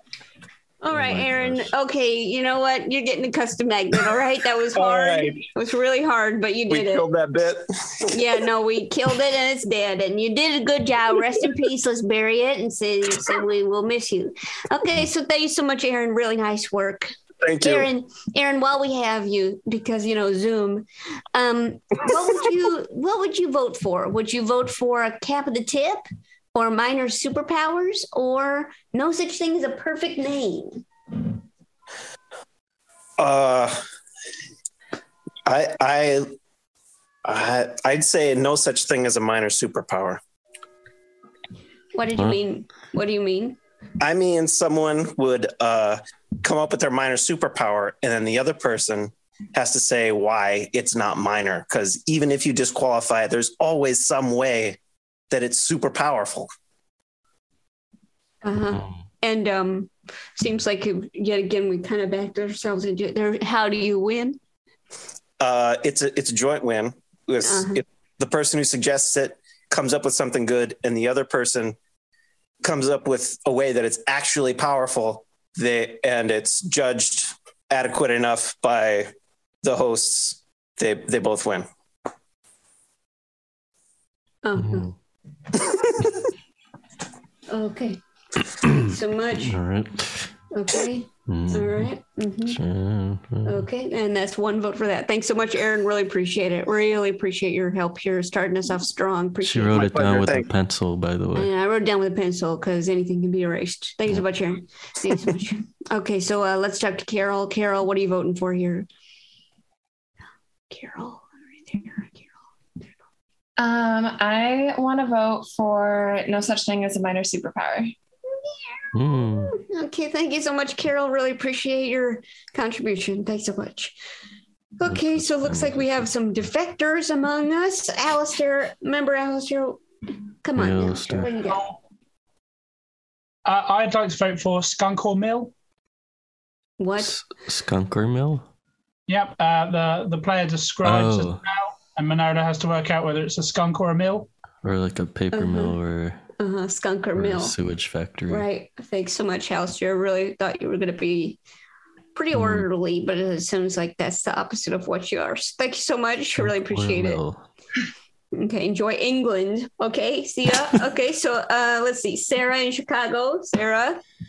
All right, Aaron. Okay, you know what? You're getting a custom magnet. All right, that was hard. It was really hard, but you We did it. killed that bit. Yeah, no, we killed it and it's dead. And you did a good job. Rest in peace. Let's bury it and say, say we will miss you. Okay, so thank you so much, Aaron. Really nice work. Thank you. Aaron, Aaron, while we have you, because you know Zoom, um, what would you what would you vote for? Would you vote for a cap of the tip, or minor superpowers, or no such thing as a perfect name? Uh, I I I I'd say no such thing as a minor superpower. What did you Huh? mean? What do you mean? I mean, someone would uh, come up with their minor superpower, and then the other person has to say why it's not minor. Because even if you disqualify, it, there's always some way that it's super powerful. Uh-huh. And um, seems like you- yet again we kind of backed ourselves into it. There, how do you win? Uh, it's a it's a joint win. It's- Uh-huh. if the person who suggests it comes up with something good, and the other person comes up with a way that it's actually powerful. They and it's judged adequate enough by the hosts. They they both win. Uh-huh. Mm. Okay. so much. All right. Okay. Mm. All right. Mhm. Sure. Okay, and that's one vote for that. Thanks so much, Aaron. Really appreciate it. Really appreciate your help here, starting us off strong. She Appreciate wrote it down with a pencil, by the way. And I wrote it down with a pencil because anything can be erased. Thank you so much, Aaron. Thank you so much. Okay, so uh, let's talk to Carol. Carol, what are you voting for here? Carol. Um, I want to vote for no such thing as a minor superpower. Mm. Okay, thank you so much, Carol. Really appreciate your contribution. Thanks so much. Okay, so looks like we have some defectors among us. Alistair, remember Alistair? Come on, Yeah, Alistair. Alistair. What do you got? Uh, I'd like to vote for Skunk or Mill. What? Mm. Skunk or mill? Yep. Uh, the the player describes as Oh. a mill, and Minola has to work out whether it's a skunk or a mill. Or like a paper mill or, Uh-huh, skunk or or a mill. sewage factory. Right. Thanks so much, Alistair. I really thought you were going to be pretty orderly, but it sounds like that's the opposite of what you are. So thank you so much. Really appreciate it. Okay, enjoy England. Okay, see ya. okay, so uh, let's see. Sarah in Chicago. Sarah,